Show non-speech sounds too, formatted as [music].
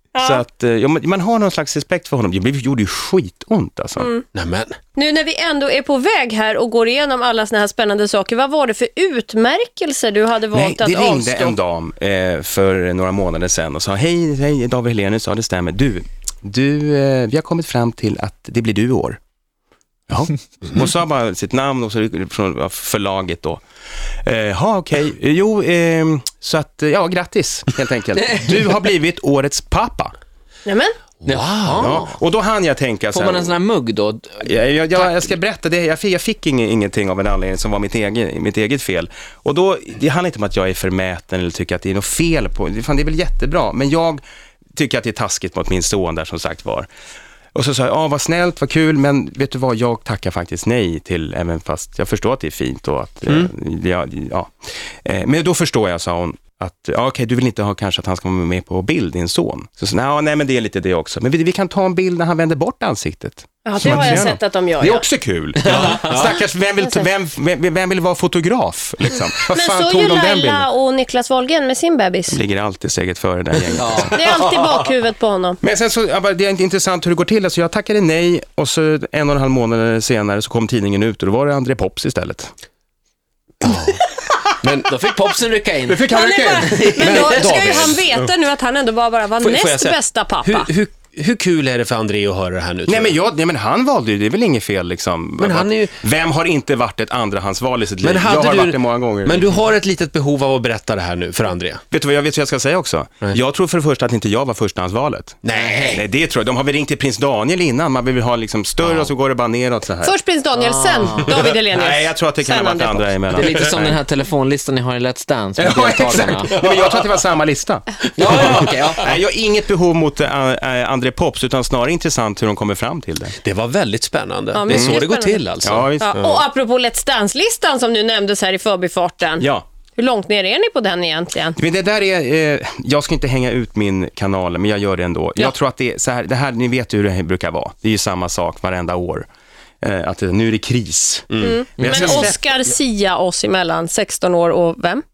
Eh, Så att, eh, ja, man, man har någon slags respekt för honom. Det blev- gjorde ju skitont alltså. Mm. Nämen. Nu när vi ändå är på väg här och går igenom alla såna här spännande saker, vad var det för utmärkelser du hade valt Nej, det att ringde avstå? en dam eh, för några månader sedan och sa hej, hej David Helenius, ja det stämmer. Du, du eh, vi har kommit fram till att det blir du i år. Ja. Hon sa bara sitt namn och så från förlaget då. Eh, Ja, okej. Eh, Jo, ehm, så att, eh, ja, grattis helt enkelt. Du har blivit årets pappa. Nämen, Wow. Ja. Och då hann jag tänka så Får här. man en sån här mugg då? Jag, jag, jag, jag ska berätta, det, jag, fick, jag fick inge- ingenting av en anledning som var mitt eget, mitt eget fel. Och då, det handlar inte om att jag är förmäten eller tycker att det är något fel på, det- fan, det är väl jättebra, men jag tycker att det är taskigt mot min son där som sagt var. Och så sa jag, ja vad snällt, vad kul, men vet du vad, jag tackar faktiskt nej till, även fast jag förstår att det är fint och att, eh, ja, ja. Eh, Men då förstår jag, sa hon, att ja, okej, du vill inte ha kanske att han ska vara med på bild, din son. Så, så "Nja, nej, men det är lite det också. Men vi, vi kan ta en bild när han vänder bort ansiktet. ja, det Som har jag gör sett något. att de gör. Det är Ja. också kul. Stackars, vem vill, vem, vem, vem vill vara fotograf? Liksom? Vad fan Men så tog gör de den bilden? Laila och Niklas Wahlgren med sin bebis. Ligger alltid steget före det här gänget. Det är [laughs] alltid bakhuvudet på honom. Men sen så, ja, bara, det är inte intressant hur det går till. Alltså jag tackade nej och så en och en halv månad senare så kom tidningen ut och då var det André Pops istället. Men då fick popsen rycka in. fick han Men då ska ju David. han veta nu att han ändå bara, bara var Får- får jag näst säga, bästa pappa. Hur, hur, hur kul är det för André att höra det här nu? tror Nej men, jag? jag, nej men han valde ju, det är väl inget fel liksom. Men han är ju- Vem har inte varit ett andrahandsval i sitt liv? men, hade jag har du, varit det många gånger. men du har ett litet behov av att berätta det här nu för André. Vet du vad jag vet vad jag ska säga också? Jag tror för det första att inte jag var förstahandsvalet. Nej. Nej, det tror jag. De har väl ringt till prins Daniel innan. Man vill väl ha liksom större och så går det bara neråt så här. Först prins Daniel, sen David Helenius. Nej, jag tror att det kan Sen ha varit André andra Pops. emellan. Det är [laughs] lite som den här telefonlistan ni har i Let's Dance med Ja, deltagarna. exakt. Nej, men jag tror att det var samma lista. Ja, okej, ja. [laughs] Nej, jag har inget behov mot äh, äh, André Pops, utan snarare intressant hur de kommer fram till det. Det var väldigt spännande. det är mycket så det går spännande. till alltså. Ja, visst. Ja, och apropå Let's Dance-listan som nu nämndes här i förbifarten. Mm. Ja. Hur långt ner är ni på den egentligen? Men det där är, eh, jag ska inte hänga ut min kanal, men jag gör det ändå. Jag tror att det är så här, det här, ni vet hur det brukar vara. Det är ju samma sak varenda år. Eh, att det, nu är det kris. Mm. Men, jag Men ska släppa- Oscar Sia oss emellan, 16 år och vem?